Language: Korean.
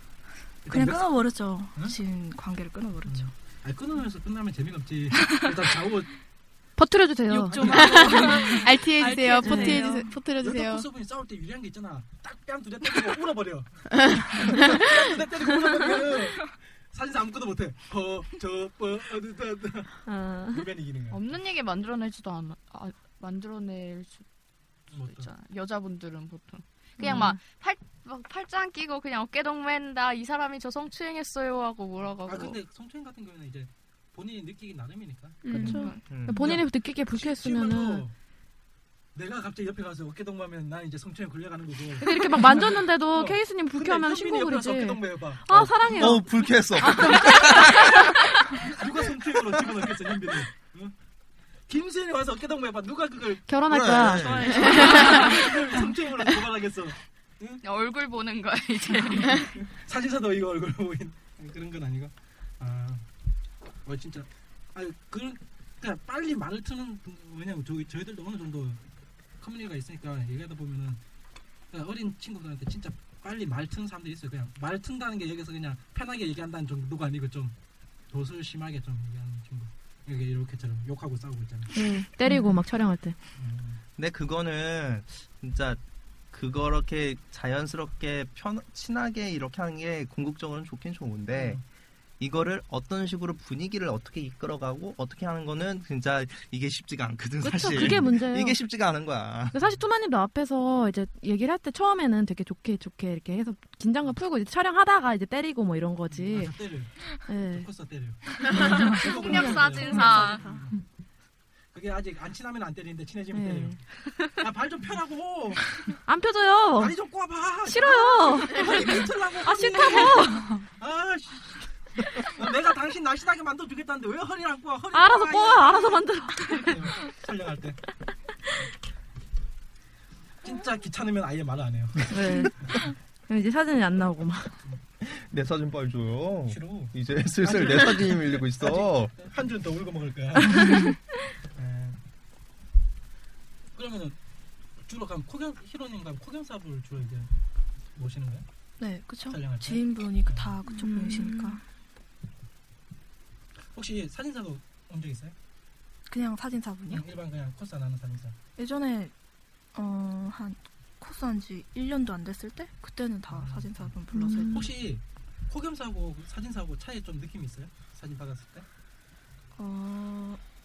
그냥 몇- 끊어버렸죠. 지인 관계를 끊어버렸죠. 아니, 끊으면서 끝나면 재미가 없지. 일단 좌우 아, 퍼트려도 돼요. 어, 네. 욕좀 하고. RT 해주세요. RT 포트 해주세요. 해주세요. 포트 여자 해주세요. 코스분이 싸울 때 유리한 게 있잖아. 딱뺨두대 때리고 울어버려. 뺨두대 때리고 울어버려. 사진사 아무것도 못해. 허, 저, 뻐, 어디, 다, 다. 아. 울면 이기는 거야. 네. 없는 얘기 만들어내지도 않아. 아, 만들어낼 수 뭐 또. 있잖아. 여자분들은 보통 그냥 음. 막팔 막 팔짱 끼고 그냥 어깨동 맨다. 이 사람이 저 성추행했어요 하고 뭐라고 하고. 아 근데 성추행 같은 경우는 이제 본인이 느끼기 나름이니까. 그렇죠. 음. 본인이 느끼기에 불쾌했으면은 치우면서 내가 갑자기 옆에 가서 어깨동무하면 난 이제 성추행 굴려가는 거고. 근데 이렇게 막 만졌는데도 어. 케이스님 불쾌하면 신고 그러지. 어깨동무해봐. 아 사랑해요. 어우 불쾌했어. 아, 누가 성추행으로 집어넣겠어 현빈이. 응? 김수현이 와서 어깨동무해봐. 누가 그걸 결혼할 그래. 거야. 그걸 성추행으로 고발하겠어. 얼굴 보는 거야 이제. 사진사도 이거 얼굴 보인 그런 건 아니고. 아, 어 진짜. 아 그런 그러니까 빨리 말을 트는 분- 왜냐면 저희 저희들도 어느 정도 커뮤니티가 있으니까 얘기하다 보면은 그러니까 어린 친구들한테 진짜 빨리 말 트는 사람들이 있어요. 그냥 말 튼다는 게 여기서 그냥 편하게 얘기한다는 정도가 아니고 좀 도술 심하게 좀 얘기하는 친구. 이게 이렇게처럼 욕하고 싸우고 있잖아요. 때리고 막 촬영할 때. 근데 그거는 진짜 그렇게 자연스럽게 편 친하게 이렇게 하는 게 궁극적으로는 좋긴 좋은데 이거를 어떤 식으로 분위기를 어떻게 이끌어가고 어떻게 하는 거는 진짜 이게 쉽지가 않거든 그렇죠. 사실. 그게 문제예요. 이게 쉽지가 않은 거야. 사실 투마님도 앞에서 이제 얘기를 할 때 처음에는 되게 좋게 좋게 이렇게 해서 긴장감 풀고 이제 촬영하다가 이제 때리고 뭐 이런 거지. 아, 때려. 음. 네. 예. 코스 때려. 폭력 사진사. 그게 아직 안 친하면 안 때리는데 친해지면 예. 때려. 야 발 좀 펴라고. 안 펴져요. 다리 좀 꼬아봐. 싫어요. 허리 밑으려고. 어. 아 싫다고. 아, 씨. 어, 내가 당신 날씬하게 만들어 주겠다는데 왜 허리를 안 꼬아? 허리 알아서 꼬아. 알아서 만들어. 설명할 때. 진짜 귀찮으면 아예 말을 안 해요. 네. 그럼 이제 사진이 안 나오고 막. 내 사진 빨리 줘요. 싫어. 이제 슬슬 내 사진이 밀리고 있어. 한 줄 더 울고 먹을 거야. 예. 그러면은 주로 그럼 코경 히로님과 코경사부를 주로 이제 모시는 거예요? 네, 어, 그쵸. 촬영할 때? 지인분이 그- 다 그쪽 분이시니까. 혹시 사진사도 온 적 있어요? 그냥 사진사분이요. 그냥 일반 그냥 코스 안 하는 사진사. 예전에 어, 한 코스 한지 1년도 안 됐을 때 그때는 아. 다 사진사분 불러서 했- 혹시 코겸사하고 사진사하고 차이 좀 느낌이 있어요? 사진 받았을 때? 어,